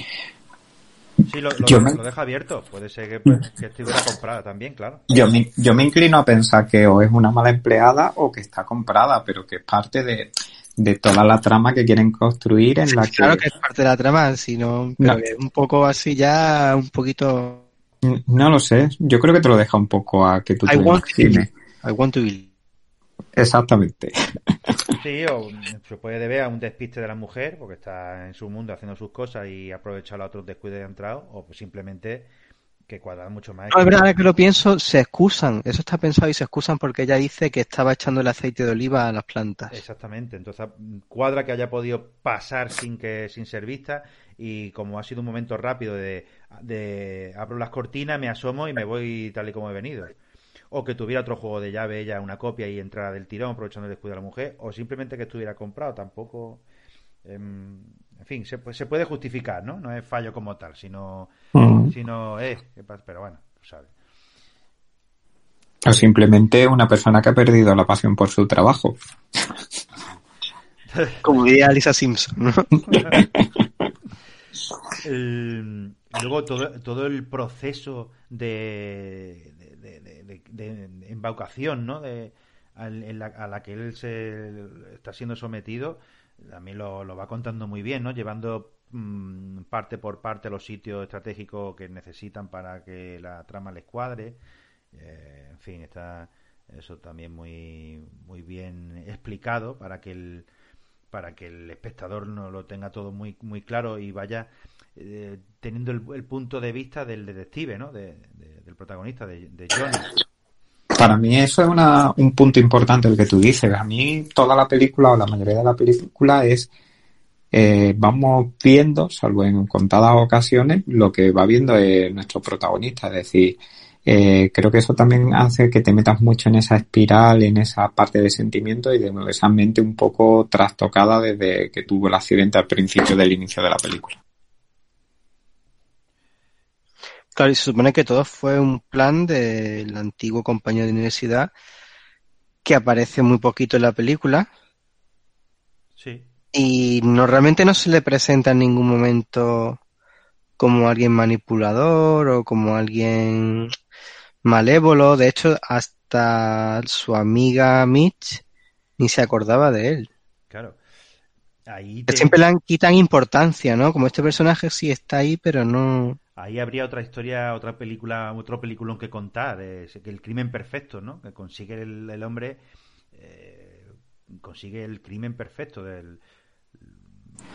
Sí, lo, deja abierto. Puede ser que, pues, estuviera comprada también, claro. Yo me, yo me inclino a pensar que o es una mala empleada o que está comprada, pero que es parte de, toda la trama que quieren construir en la que... Claro que es parte de la trama, sino no. un poco así ya, un poquito... No lo sé, yo creo que te lo deja un poco a que tú te imagines. I want to be. Exactamente. Sí, o se puede deber a un despiste de la mujer, porque está en su mundo haciendo sus cosas y aprovecha a otros descuidos de entrado, o pues simplemente que cuadra mucho más. No, es verdad que lo pienso, se excusan, eso está pensado y se excusan porque ella dice que estaba echando el aceite de oliva a las plantas. Exactamente, entonces cuadra que haya podido pasar sin que sin ser vista y como ha sido un momento rápido de, de abro las cortinas, me asomo y me voy tal y como he venido o que tuviera otro juego de llave ella una copia y entrara del tirón aprovechando el descuido de la mujer, o simplemente que estuviera comprado, tampoco... Em, en fin, se, se, puede justificar, ¿no? No es fallo como tal, sino, mm. sino es, pero bueno, sabes. O simplemente una persona que ha perdido la pasión por su trabajo. Como diría Lisa Simpson, ¿no? luego todo, todo el proceso de, de, embaucación, ¿no? De, a, la, que él se está siendo sometido, también lo, lo va contando muy bien, ¿no? Llevando mm, parte por parte los sitios estratégicos que necesitan para que la trama les cuadre. Eh, en fin, está eso también muy, muy bien explicado para que el para que el espectador no lo tenga todo muy muy claro y vaya eh, teniendo el, punto de vista del detective, ¿no? del protagonista, de, de. Para mí eso es una, un punto importante el que tú dices. A mí toda la película o la mayoría de la película es eh, vamos viendo, salvo en contadas ocasiones, lo que va viendo nuestro protagonista. Es decir, eh, creo que eso también hace que te metas mucho en esa espiral, en esa parte de sentimiento y de esa mente un poco trastocada desde que tuvo el accidente al principio del inicio de la película. Claro, y se supone que todo fue un plan del antiguo compañero de universidad que aparece muy poquito en la película. Sí. Y no realmente no se le presenta en ningún momento como alguien manipulador o como alguien malévolo. De hecho, hasta su amiga Mitch ni se acordaba de él. Claro. Ahí Siempre le quitan importancia, ¿no? Como este personaje sí está ahí, pero no ahí habría otra historia, otra película, otro peliculón que contar, que el crimen perfecto, ¿no? Que consigue el, hombre, eh, consigue el crimen perfecto del